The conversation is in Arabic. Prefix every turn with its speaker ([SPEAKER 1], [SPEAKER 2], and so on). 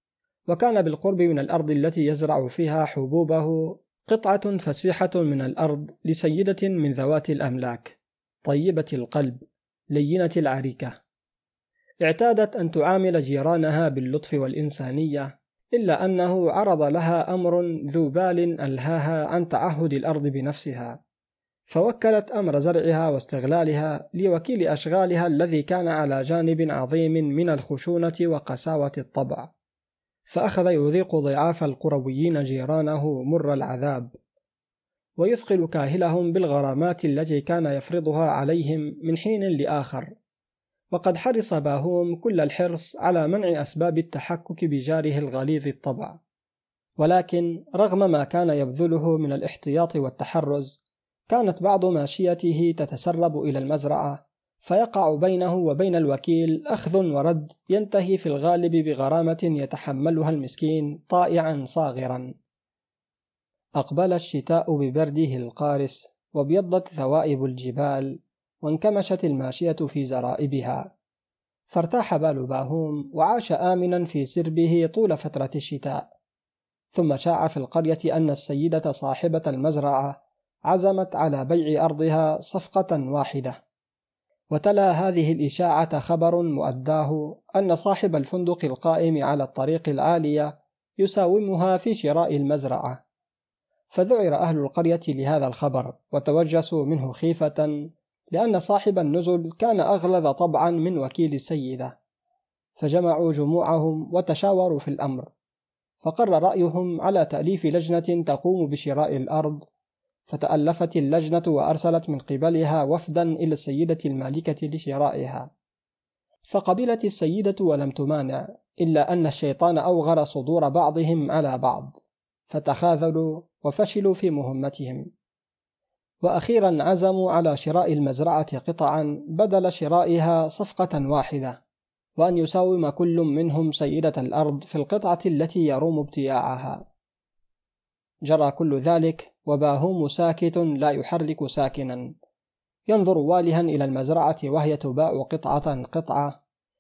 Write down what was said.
[SPEAKER 1] وكان بالقرب من الأرض التي يزرع فيها حبوبه قطعة فسيحة من الأرض لسيدة من ذوات الأملاك طيبة القلب لينة العريكة. اعتادت أن تعامل جيرانها باللطف والإنسانية. إلا أنه عرض لها أمر ذو بال ألهاها عن تعهد الأرض بنفسها. فوكلت أمر زرعها واستغلالها لوكيل أشغالها الذي كان على جانب عظيم من الخشونة وقساوة الطبع. فأخذ يذيق ضعاف القرويين جيرانه مر العذاب. ويثقل كاهلهم بالغرامات التي كان يفرضها عليهم من حين لآخر. وقد حرص باهوم كل الحرص على منع أسباب التحكك بجاره الغليظ الطبع. ولكن رغم ما كان يبذله من الاحتياط والتحرز كانت بعض ماشيته تتسرب إلى المزرعة فيقع بينه وبين الوكيل أخذ ورد ينتهي في الغالب بغرامة يتحملها المسكين طائعا صاغرا. أقبل الشتاء ببرده القارس وابيضت ثوائب الجبال وانكمشت الماشية في زرائبها. فارتاح بال باهوم وعاش آمنا في سربه طول فترة الشتاء. ثم شاع في القرية أن السيدة صاحبة المزرعة عزمت على بيع أرضها صفقة واحدة. وتلا هذه الإشاعة خبر مؤداه أن صاحب الفندق القائم على الطريق العالية يساومها في شراء المزرعة. فذعر أهل القرية لهذا الخبر وتوجسوا منه خيفة لأن صاحب النزل كان أغلظ طبعا من وكيل السيدة فجمعوا جموعهم وتشاوروا في الأمر. فقر رأيهم على تأليف لجنة تقوم بشراء الأرض فتألفت اللجنة وأرسلت من قبلها وفدا إلى السيدة المالكة لشرائها. فقبلت السيدة ولم تمانع إلا أن الشيطان أوغر صدور بعضهم على بعض فتخاذلوا وفشلوا في مهمتهم. وأخيرا عزموا على شراء المزرعة قطعا بدل شرائها صفقة واحدة وأن يساوم كل منهم سيدة الأرض في القطعة التي يروم ابتياعها. جرى كل ذلك وباهوم ساكت لا يحرك ساكنا. ينظر والها إلى المزرعة وهي تباع قطعة قطعة